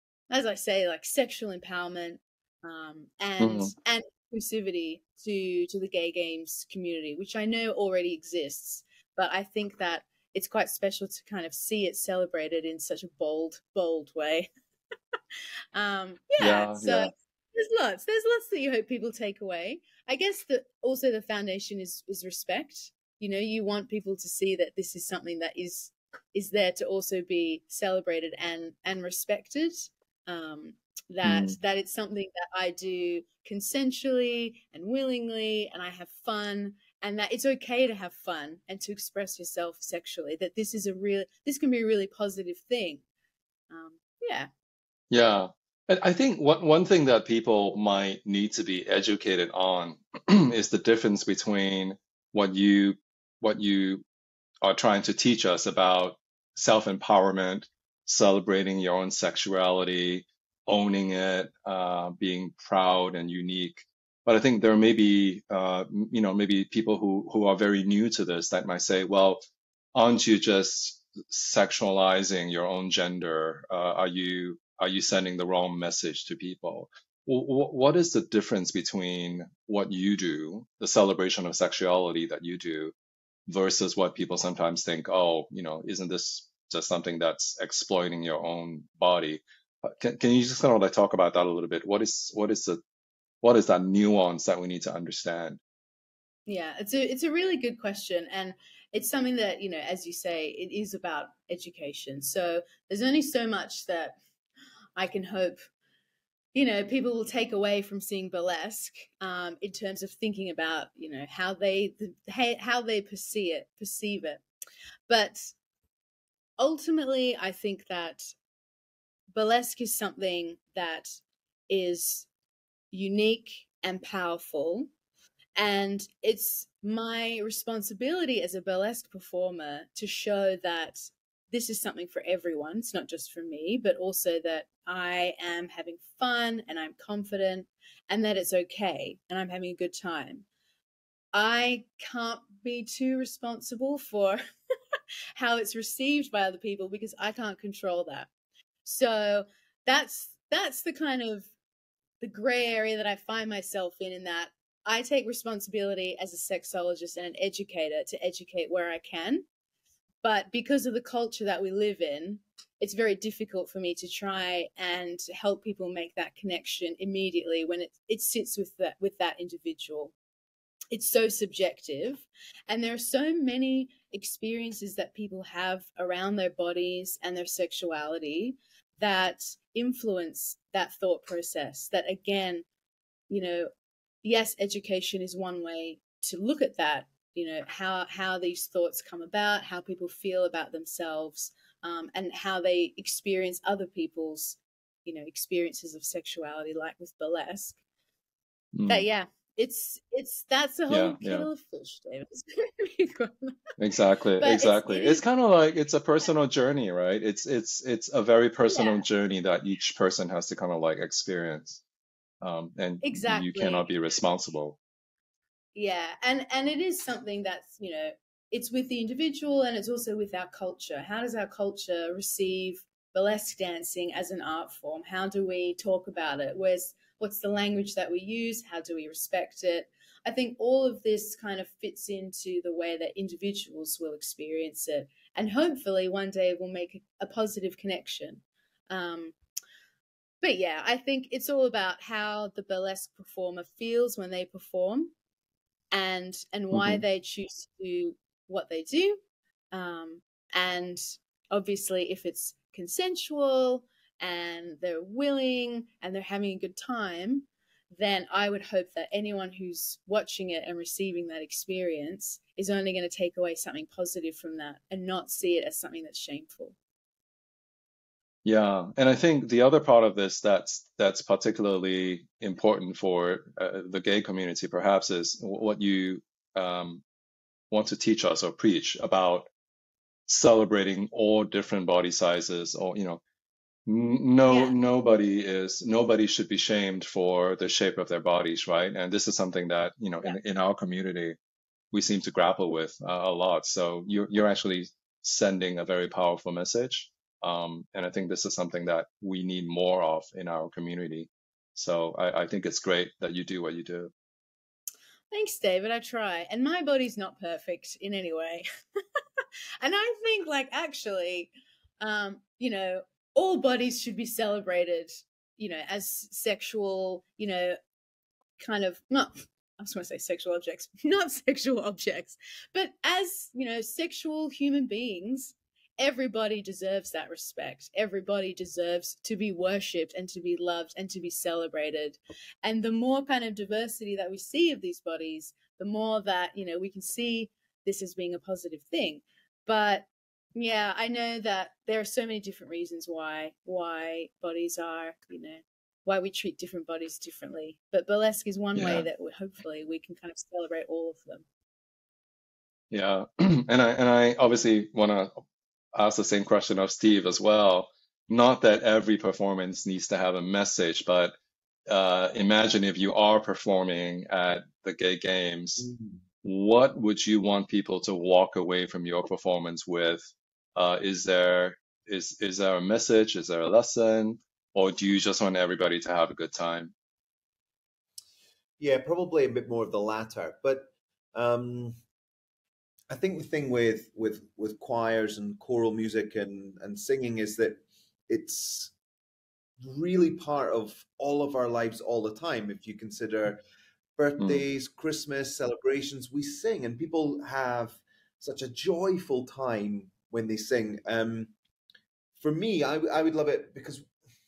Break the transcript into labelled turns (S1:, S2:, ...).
S1: as I say, like sexual empowerment um, and mm. and inclusivity to to the gay games community, which I know already exists. But I think that it's quite special to kind of see it celebrated in such a bold, bold way. um, yeah, yeah, so yeah there's lots. There's lots that you hope people take away. I guess that also the foundation is is respect. You know, you want people to see that this is something that is is there to also be celebrated and and respected. Um, that mm. that it's something that I do consensually and willingly, and I have fun, and that it's okay to have fun and to express yourself sexually. That this is a real this can be a really positive thing. Um, yeah.
S2: Yeah, I think one, one thing that people might need to be educated on is the difference between what you what you are trying to teach us about self empowerment, celebrating your own sexuality, owning it, uh, being proud and unique. But I think there may be, uh, you know, maybe people who, who are very new to this that might say, well, aren't you just sexualizing your own gender? Uh, are you are you sending the wrong message to people? what is the difference between what you do, the celebration of sexuality that you do, versus what people sometimes think, oh, you know, isn't this just something that's exploiting your own body? Can, can you just kind of like talk about that a little bit? What is what is the what is that nuance that we need to understand?
S1: Yeah, it's a it's a really good question, and it's something that you know, as you say, it is about education. So there's only so much that I can hope you know people will take away from seeing burlesque um, in terms of thinking about you know how they how they perceive it perceive it. But ultimately i think that burlesque is something that is unique and powerful and it's my responsibility as a burlesque performer to show that this is something for everyone. It's not just for me, but also that I am having fun and I'm confident and that it's okay and I'm having a good time. I can't be too responsible for how it's received by other people because I can't control that. So that's that's the kind of the gray area that I find myself in in that I take responsibility as a sexologist and an educator to educate where I can but because of the culture that we live in, it's very difficult for me to try and help people make that connection immediately when it, it sits with that with that individual. It's so subjective. And there are so many experiences that people have around their bodies and their sexuality that influence that thought process. That again, you know, yes, education is one way to look at that, you know how how these thoughts come about how people feel about themselves um, and how they experience other people's you know experiences of sexuality like with burlesque mm. but yeah it's it's that's a whole yeah, kettle yeah. of fish david
S2: exactly exactly it's, it's kind of like it's a personal journey right it's it's it's a very personal yeah. journey that each person has to kind of like experience um, and exactly. you cannot be responsible
S1: yeah and and it is something that's you know it's with the individual and it's also with our culture. How does our culture receive burlesque dancing as an art form? How do we talk about it? Where's what's the language that we use? How do we respect it? I think all of this kind of fits into the way that individuals will experience it and hopefully one day we'll make a, positive connection. Um, but yeah i think it's all about how the burlesque performer feels when they perform and and why mm-hmm. they choose to do what they do um, and obviously if it's consensual and they're willing and they're having a good time then i would hope that anyone who's watching it and receiving that experience is only going to take away something positive from that and not see it as something that's shameful
S2: yeah, and I think the other part of this that's that's particularly important for uh, the gay community, perhaps, is what you um, want to teach us or preach about celebrating all different body sizes, or you know, no yeah. nobody is nobody should be shamed for the shape of their bodies, right? And this is something that you know yeah. in in our community we seem to grapple with uh, a lot. So you're you're actually sending a very powerful message um, and I think this is something that we need more of in our community. So I, I think it's great that you do what you do.
S1: Thanks, David. I try. And my body's not perfect in any way. and I think, like, actually, um, you know, all bodies should be celebrated, you know, as sexual, you know, kind of, not, I was going to say sexual objects, not sexual objects, but as, you know, sexual human beings everybody deserves that respect. Everybody deserves to be worshipped and to be loved and to be celebrated. And the more kind of diversity that we see of these bodies, the more that, you know, we can see this as being a positive thing. But yeah, I know that there are so many different reasons why why bodies are, you know, why we treat different bodies differently. But burlesque is one yeah. way that we, hopefully we can kind of celebrate all of them.
S2: Yeah, and I and I obviously want to ask the same question of Steve as well. Not that every performance needs to have a message, but uh, imagine if you are performing at the gay games, mm-hmm. what would you want people to walk away from your performance with? Uh, is there is is there a message? Is there a lesson? Or do you just want everybody to have a good time?
S3: Yeah, probably a bit more of the latter. But um, I think the thing with with with choirs and choral music and and singing is that it's really part of all of our lives all the time. If you consider hmm. birthdays, mm. Christmas celebrations, we sing, and people have such a joyful time when they sing. Um, for me, I, I would love it because